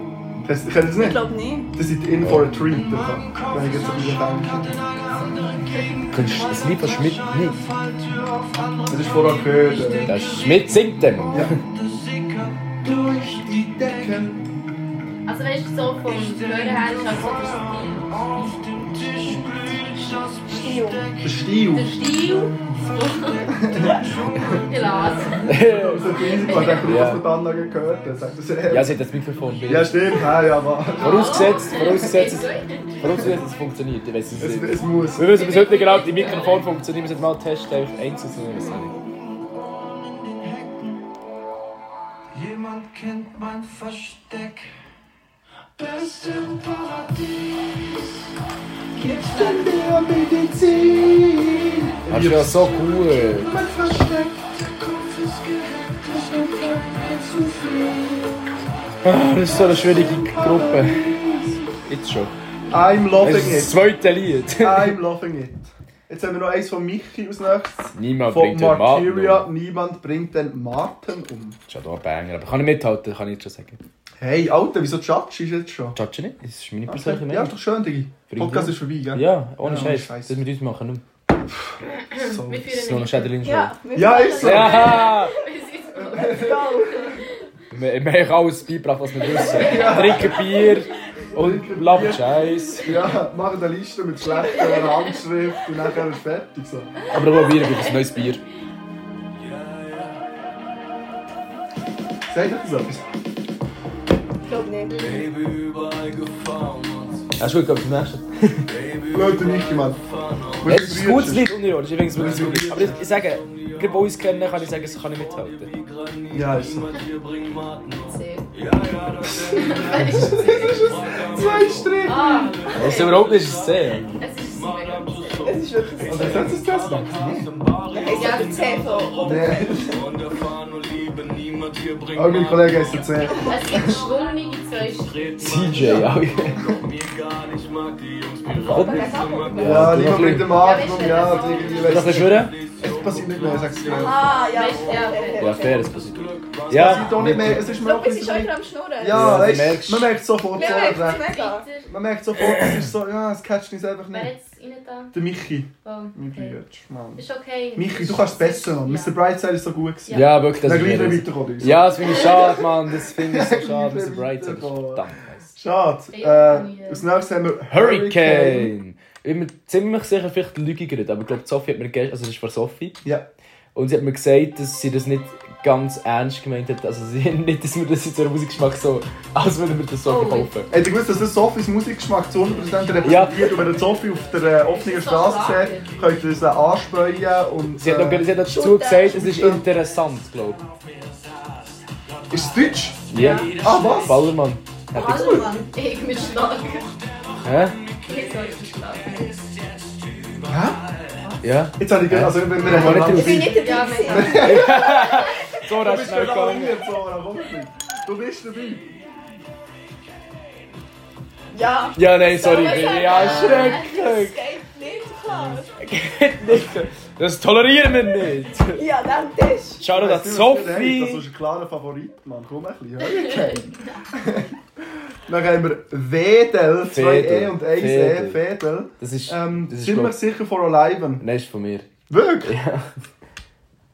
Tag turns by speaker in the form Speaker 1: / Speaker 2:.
Speaker 1: Das, ich kenne das
Speaker 2: Ich
Speaker 1: nicht.
Speaker 2: glaube nicht.
Speaker 1: Das ist in for a treat. davon, Wenn ich jetzt so wieder denke.
Speaker 3: Könntest du das Lied von Schmidt nicht?
Speaker 1: Das ist von Rakete.
Speaker 3: Der Schmidt singt dem.
Speaker 1: Ja.
Speaker 4: Also weißt du, so vom Hören her ist halt so der Stil.
Speaker 2: Stil.
Speaker 1: Der Stil.
Speaker 4: Der Stil und die Lase.
Speaker 1: So ein riesiger Patent. Ich habe das Anlage gehört. Das sagt das
Speaker 3: Ja,
Speaker 1: er.
Speaker 3: sie hat das Mikrofon.
Speaker 1: Ja, stimmt. Ja, ja, wahr.
Speaker 3: Vorausgesetzt, vorausgesetzt, es-
Speaker 4: Gut.
Speaker 3: vorausgesetzt, es funktioniert. Ich weiß es
Speaker 1: Es,
Speaker 3: nicht.
Speaker 1: es muss.
Speaker 3: Wir wissen bis heute nicht genau, ob die Mikrofon funktionieren. Wir sollten mal testen, einfach einzeln zu nehmen.
Speaker 5: Jemand kennt mein Versteck. Best im Paradies.
Speaker 3: Das ist ja so cool.
Speaker 5: Mein Versteck. Der Kopf ist gehackt. Ich bin klein zu viel.
Speaker 3: Ah, Das ist so eine schwierige Gruppe. Jetzt schon.
Speaker 1: I'm
Speaker 3: Das
Speaker 1: loving
Speaker 3: ist das
Speaker 1: it.
Speaker 3: zweite Lied.
Speaker 1: I'm loving it. Jetzt haben wir noch eins von Michi aus nächstes.
Speaker 3: Niemand
Speaker 1: Von
Speaker 3: bringt den Martin
Speaker 1: Martyria.
Speaker 3: um.
Speaker 1: Niemand bringt den Martin um.
Speaker 3: Das ist ja doch ein Banger, aber kann ich mithalten, kann ich jetzt schon sagen.
Speaker 1: Hey, Alter, wieso judge ist jetzt schon?
Speaker 3: Judge nicht, das ist meine persönliche
Speaker 1: Ja, ist
Speaker 3: Meinung.
Speaker 1: doch schön, Digi.
Speaker 3: Bringt
Speaker 1: Podcast
Speaker 3: um.
Speaker 1: ist vorbei, gell?
Speaker 3: Ja, ohne
Speaker 1: Ja,
Speaker 3: Scheiß.
Speaker 1: Scheiß.
Speaker 3: Das mit uns machen, nicht mehr.
Speaker 1: So.
Speaker 4: Wir
Speaker 3: Das ist nur
Speaker 4: führen
Speaker 3: noch
Speaker 4: nicht.
Speaker 3: Schädelin schon.
Speaker 2: Ja, wir
Speaker 1: Ja, ist so.
Speaker 3: Ja!
Speaker 4: Wir sind so-
Speaker 3: Wir, wir haben alles beigebracht, was wir wissen. Trinken Bier und lachen Scheiß.
Speaker 1: Ja, mach eine Liste mit schlechter Handschrift und nachher ist fertig. So.
Speaker 3: Aber probieren wir ein neues Bier.
Speaker 1: Sagt das etwas?
Speaker 2: Ich glaube nicht.
Speaker 5: Baby, überall Gefahr und
Speaker 3: Ja, ist gut, glaube ich, zum nächsten.
Speaker 1: Leute, Michi, Mann.
Speaker 5: Gefahr noch.
Speaker 1: Weil
Speaker 3: Es ist ein
Speaker 1: früher-
Speaker 3: gutes Lied, Junior. Das ist übrigens wirklich ein gutes Lied. Aber ich, ich sage, gerade wo ich es kenne, kann ich sagen, es kann ich mithalten.
Speaker 1: Ja, ist so. Zwei Striche!
Speaker 4: Ah,
Speaker 3: Das ist überhaupt nicht eine
Speaker 4: es ist mega gut.
Speaker 2: Es ist wirklich so.
Speaker 1: Und dann sollst du es das machen.
Speaker 2: Ich sage es so.
Speaker 1: Nein. Auch mein Kollege ist erzählt.
Speaker 4: Es gibt geschwungene zwei Striche.
Speaker 3: CJ, auch
Speaker 2: Aber das auch gut.
Speaker 1: Ja, lieber mit dem Atmen, ja,
Speaker 4: Ja,
Speaker 1: und irgendwie
Speaker 3: Kannst du das
Speaker 1: weiss
Speaker 3: schwören?
Speaker 1: Es passiert nicht mehr, sagst du. Es
Speaker 2: Ah, ja.
Speaker 4: Weißt du, ja, okay.
Speaker 3: Ja, fair, es passiert.
Speaker 1: passiert auch nicht mehr, es ist mir
Speaker 2: So
Speaker 1: auch
Speaker 2: bist du schon
Speaker 1: nicht
Speaker 2: wieder am Schnurren.
Speaker 1: Ja,
Speaker 3: Ja, du
Speaker 1: weißt
Speaker 3: merkst.
Speaker 1: du, man merkt sofort,
Speaker 2: Wir
Speaker 1: so,
Speaker 2: merken es
Speaker 1: oder?
Speaker 2: mega.
Speaker 4: Weiter.
Speaker 1: Man merkt sofort, es ist so, ja, es catcht uns einfach
Speaker 4: Wer
Speaker 1: nicht.
Speaker 4: jetzt rein da?
Speaker 1: Der Michi,
Speaker 4: Wow,
Speaker 1: mein
Speaker 4: okay.
Speaker 1: Bruder, Mann.
Speaker 4: Ist okay.
Speaker 1: Michi, du kannst es besser machen. Mr. Brightside ist so gut gewesen.
Speaker 3: Ja, wirklich, das
Speaker 1: Dann
Speaker 3: ist
Speaker 1: gleich
Speaker 3: mir
Speaker 1: nicht
Speaker 3: das.
Speaker 1: weiterkommen. uns.
Speaker 3: Ja, das finde ich schade, Mann. Das finde ich so schade. Das ist Bright. Das ist
Speaker 1: Weiterkommen.
Speaker 3: verdammt nice.
Speaker 1: Schade.
Speaker 4: Ja,
Speaker 1: Äh,
Speaker 4: ja.
Speaker 1: als nächstes haben wir
Speaker 3: Hurricane! Ich bin mir ziemlich sicher, vielleicht lüge ich gerade, aber ich glaube, Sophie hat mir gestern, also das ist von Sophie,
Speaker 1: Ja.
Speaker 3: und sie hat mir gesagt, dass sie das nicht ganz ernst gemeint hat. Also sie, nicht, dass wir das jetzt so einen Musikgeschmack so, als würden wir das so
Speaker 4: Oh,
Speaker 3: verkaufen.
Speaker 1: Hätte ihr gewusst, dass das Sophies Musikgeschmack zu 100% repräsentiert und wenn ihr die Sophie auf der äh, offenen
Speaker 4: Ist das so
Speaker 1: Straße seht, könnt ihr sie ansprechen und...
Speaker 3: Sie hat noch
Speaker 1: äh,
Speaker 3: sie hat noch dazu gesagt, es ist interessant, glaube
Speaker 1: ist es deutsch?
Speaker 3: ich. Ja.
Speaker 1: Ah, was?
Speaker 3: Ballermann.
Speaker 4: Hallo Mann, ich mit Schlag.
Speaker 3: Hä?
Speaker 4: Ich soll mit Schlag.
Speaker 1: Hä?
Speaker 3: Ja?
Speaker 1: Jetzt habe ich... ge- Also, wenn wir...
Speaker 3: Ja, nicht
Speaker 2: Ich bin nicht dabei.
Speaker 4: Ja,
Speaker 2: gewesen.
Speaker 4: mega.
Speaker 3: So,
Speaker 1: Du
Speaker 3: das ist
Speaker 1: bist
Speaker 3: schnell gegangen.
Speaker 1: nominiert, Sarah, wirklich. Du bist dabei.
Speaker 2: Ja.
Speaker 3: Ja, nein, sorry.
Speaker 2: Das ist
Speaker 4: Äh,
Speaker 3: Ja,
Speaker 2: Das
Speaker 3: schrecklich.
Speaker 2: geht nicht klar.
Speaker 3: Das tolerieren wir nicht.
Speaker 2: Ja, dann Tisch.
Speaker 3: Schau dir das
Speaker 1: Weißt du, was ihr denkt? Das
Speaker 3: Sophie.
Speaker 1: ist ein klarer Favorit, Mann. Komm ein bisschen. Hurricane. Dann haben wir Wedel, 2E
Speaker 3: Wedel.
Speaker 1: und 1E,
Speaker 3: Wedel.
Speaker 1: Wedel.
Speaker 3: Das ist.
Speaker 1: Ähm,
Speaker 3: Das ist
Speaker 1: sind wir
Speaker 3: glaub-
Speaker 1: sicher vor Oliven?
Speaker 3: Nein, ist von mir.
Speaker 1: Wirklich?
Speaker 3: Ja.